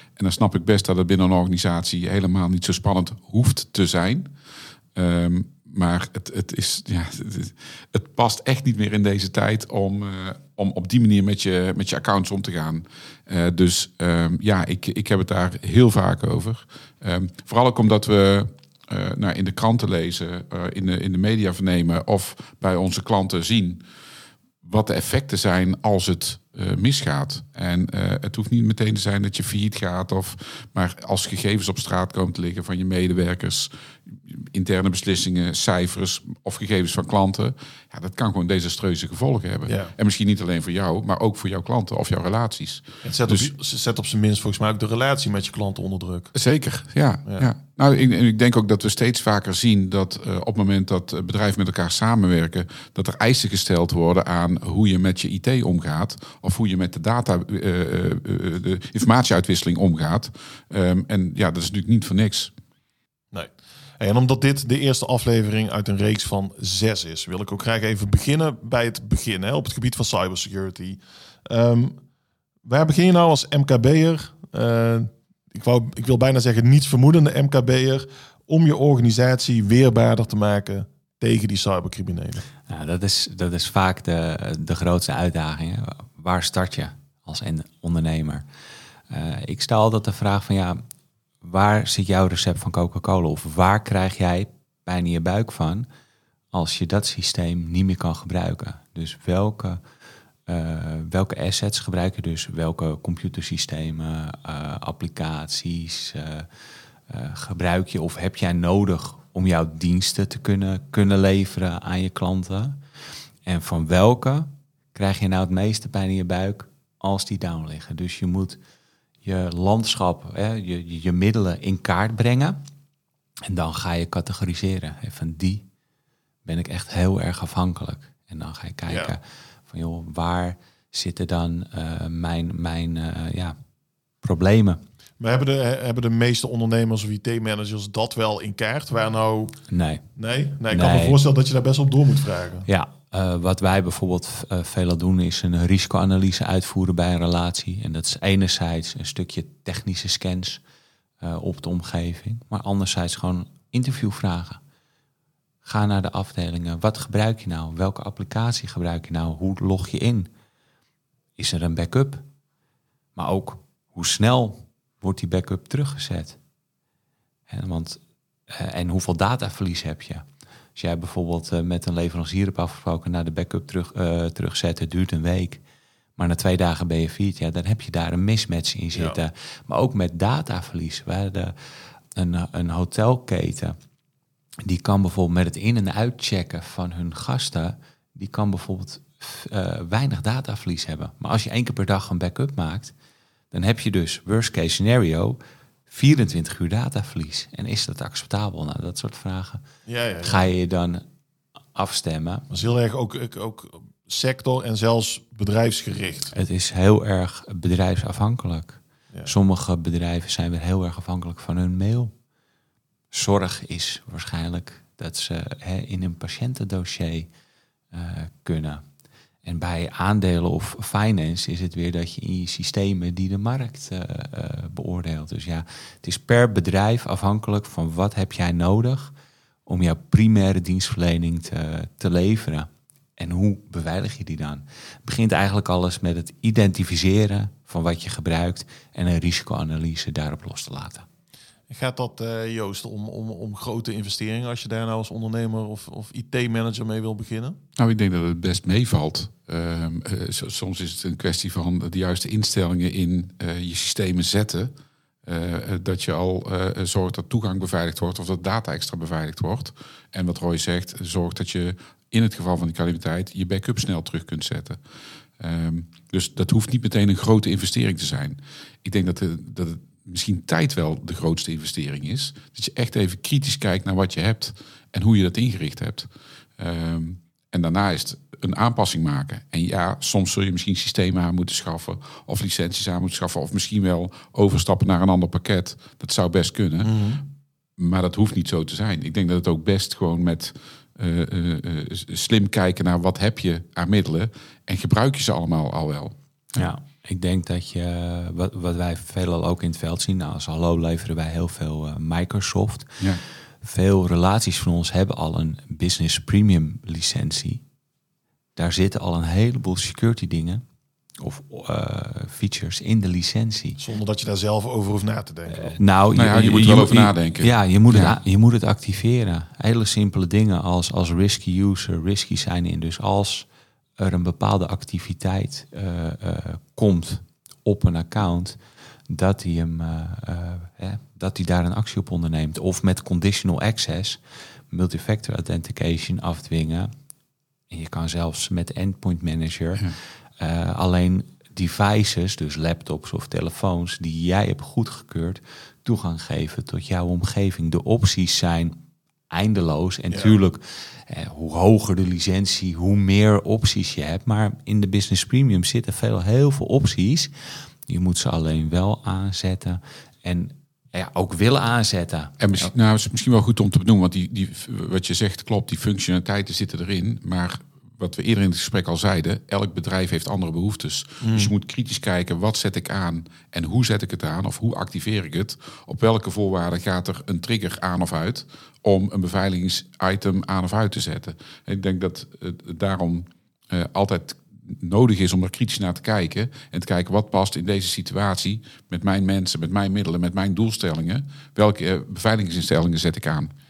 En dan snap ik best dat het binnen een organisatie helemaal niet zo spannend hoeft te zijn. Um, maar het, het, is, ja, het, past echt niet meer in deze tijd om, uh, om op die manier met je, met je accounts om te gaan. Uh, dus um, ja, ik, ik heb het daar heel vaak over. Um, vooral ook omdat we uh, nou, in de kranten lezen, in, de, in de media vernemen of bij onze klanten zien wat de effecten zijn als het uh, misgaat. En uh, het hoeft niet meteen te zijn dat je failliet gaat, of, maar als gegevens op straat komen te liggen van je medewerkers, interne beslissingen, cijfers of gegevens van klanten, ja, dat kan gewoon desastreuze gevolgen hebben. Ja. En misschien niet alleen voor jou, maar ook voor jouw klanten of jouw relaties. Het zet, dus, op, zet op zijn minst volgens mij ook de relatie met je klanten onder druk. Zeker, ja. ja. ja. Nou, ik, ik, denk ook dat we steeds vaker zien dat uh, op het moment dat bedrijven met elkaar samenwerken, dat er eisen gesteld worden aan hoe je met je IT omgaat of hoe je met de data, uh, uh, de informatieuitwisseling omgaat. Um, en ja, dat is natuurlijk niet voor niks. En omdat dit de eerste aflevering uit een reeks van zes is, wil ik ook graag even beginnen bij het begin hè, op het gebied van cybersecurity. Um, waar begin je nou als MKB'er? Uh, ik, ik wil bijna zeggen niets vermoedende MKB'er om je organisatie weerbaarder te maken tegen die cybercriminelen. Dat, is, dat is vaak de, de grootste uitdaging. Waar start je als ondernemer? Uh, ik stel altijd de vraag van ja, waar zit jouw recept van Coca-Cola? Of waar krijg jij pijn in je buik van als je dat systeem niet meer kan gebruiken? Dus welke, uh, welke assets gebruik je dus? Welke computersystemen, uh, applicaties gebruik je of heb jij nodig om jouw diensten te kunnen, kunnen leveren aan je klanten? En van welke krijg je nou het meeste pijn in je buik als die down liggen? Dus je moet je landschap, hè, je, je middelen in kaart brengen. En dan ga je categoriseren. En van die ben ik echt heel erg afhankelijk. En dan ga je kijken van joh, waar zitten dan uh, mijn, mijn uh, ja, problemen? Maar hebben de, hebben de meeste ondernemers of IT-managers dat wel in kaart? Waar nou... Nee. Nee? Nee, ik kan me voorstellen dat je daar best op door moet vragen. Ja, uh, wat wij bijvoorbeeld uh, veel doen is een risicoanalyse uitvoeren bij een relatie. En dat is enerzijds een stukje technische scans uh, op de omgeving, maar anderzijds gewoon interviewvragen. Ga naar de afdelingen. Wat gebruik je nou? Welke applicatie gebruik je nou? Hoe log je in? Is er een backup? Maar ook hoe snel wordt die backup teruggezet? En, want, en hoeveel dataverlies heb je? Als jij bijvoorbeeld uh, met een leverancier hebt afgesproken naar de backup terug, uh, terugzetten, het duurt een week. Maar na twee dagen ben je viert, ja, dan heb je daar een mismatch in zitten. Ja. Maar ook met dataverlies. We hadden een, een hotelketen, die kan bijvoorbeeld met het in- en uitchecken van hun gasten, die kan bijvoorbeeld uh, weinig dataverlies hebben. Maar als je één keer per dag een backup maakt, dan heb je dus worst case scenario 24 uur dataverlies. En is dat acceptabel? Nou, dat soort vragen. Ja, ja, ja. Ga je dan afstemmen? Dat is heel erg ook, ook sector en zelfs bedrijfsgericht. Het is heel erg bedrijfsafhankelijk. Sommige bedrijven zijn weer heel erg afhankelijk van hun mail. Zorg is waarschijnlijk dat ze hè, in een patiëntendossier uh, kunnen. En bij aandelen of finance is het weer dat je in je systemen die de markt uh, uh, beoordeelt. Dus ja, het is per bedrijf afhankelijk van wat heb jij nodig om jouw primaire dienstverlening te, te leveren. En hoe beveilig je die dan? Het begint eigenlijk alles met het identificeren van wat je gebruikt en een risicoanalyse daarop los te laten. Gaat dat, uh, Joost, om, om, om grote investeringen als je daar nou als ondernemer of, of IT-manager mee wil beginnen? Nou, ik denk dat het best meevalt. Uh, uh, soms is het een kwestie van de juiste instellingen in je systemen zetten. dat je al zorgt dat toegang beveiligd wordt of dat data extra beveiligd wordt. En wat Roy zegt, zorgt dat je in het geval van die calamiteit je backup snel terug kunt zetten. Um, dus dat hoeft niet meteen een grote investering te zijn. Ik denk dat, de, dat het misschien tijd wel de grootste investering is. Dat je echt even kritisch kijkt naar wat je hebt en hoe je dat ingericht hebt. Um, en daarna is het een aanpassing maken. En ja, soms zul je misschien systemen aan moeten schaffen, of licenties aan moeten schaffen, of misschien wel overstappen naar een ander pakket. Dat zou best kunnen. Mm -hmm. Maar dat hoeft niet zo te zijn. Ik denk dat het ook best gewoon met uh, uh, uh, slim kijken naar wat heb je aan middelen en gebruik je ze allemaal al wel. Ja. Ik denk dat je, wat, wat wij veelal ook in het veld zien, nou, als Hallo leveren wij heel veel uh, Microsoft. Ja. Veel relaties van ons hebben al een Business Premium licentie. Daar zitten al een heleboel security dingen of uh, features in de licentie. Zonder dat je daar zelf over hoeft na te denken. Uh, nou, nou ja, je, je, moet er wel over nadenken. Ja, je moet, ja. Het, je moet het activeren. Hele simpele dingen als, als risky user, risky sign in. Dus als er een bepaalde activiteit uh, uh, komt op een account, dat hij, hem, uh, eh, dat hij daar een actie op onderneemt. Of met conditional access, multifactor authentication afdwingen. En je kan zelfs met Endpoint Manager ja. alleen devices, dus laptops of telefoons, die jij hebt goedgekeurd, toegang geven tot jouw omgeving. De opties zijn eindeloos. En natuurlijk, eh, hoe hoger de licentie, hoe meer opties je hebt. Maar in de Business Premium zitten veel, heel veel opties. Je moet ze alleen wel aanzetten. En ja, ook willen aanzetten. En misschien, nou, is misschien wel goed om te benoemen, want die, die, wat je zegt klopt, die functionaliteiten zitten erin. Maar wat we eerder in het gesprek al zeiden, elk bedrijf heeft andere behoeftes. Mm. Dus je moet kritisch kijken, wat zet ik aan en hoe zet ik het aan of hoe activeer ik het? Op welke voorwaarden gaat er een trigger aan of uit om een beveiligingsitem aan of uit te zetten? En ik denk dat het daarom uh, altijd nodig is om er kritisch naar te kijken. En te kijken wat past in deze situatie met mijn mensen, met mijn middelen, met mijn doelstellingen. Welke eh, beveiligingsinstellingen zet ik aan?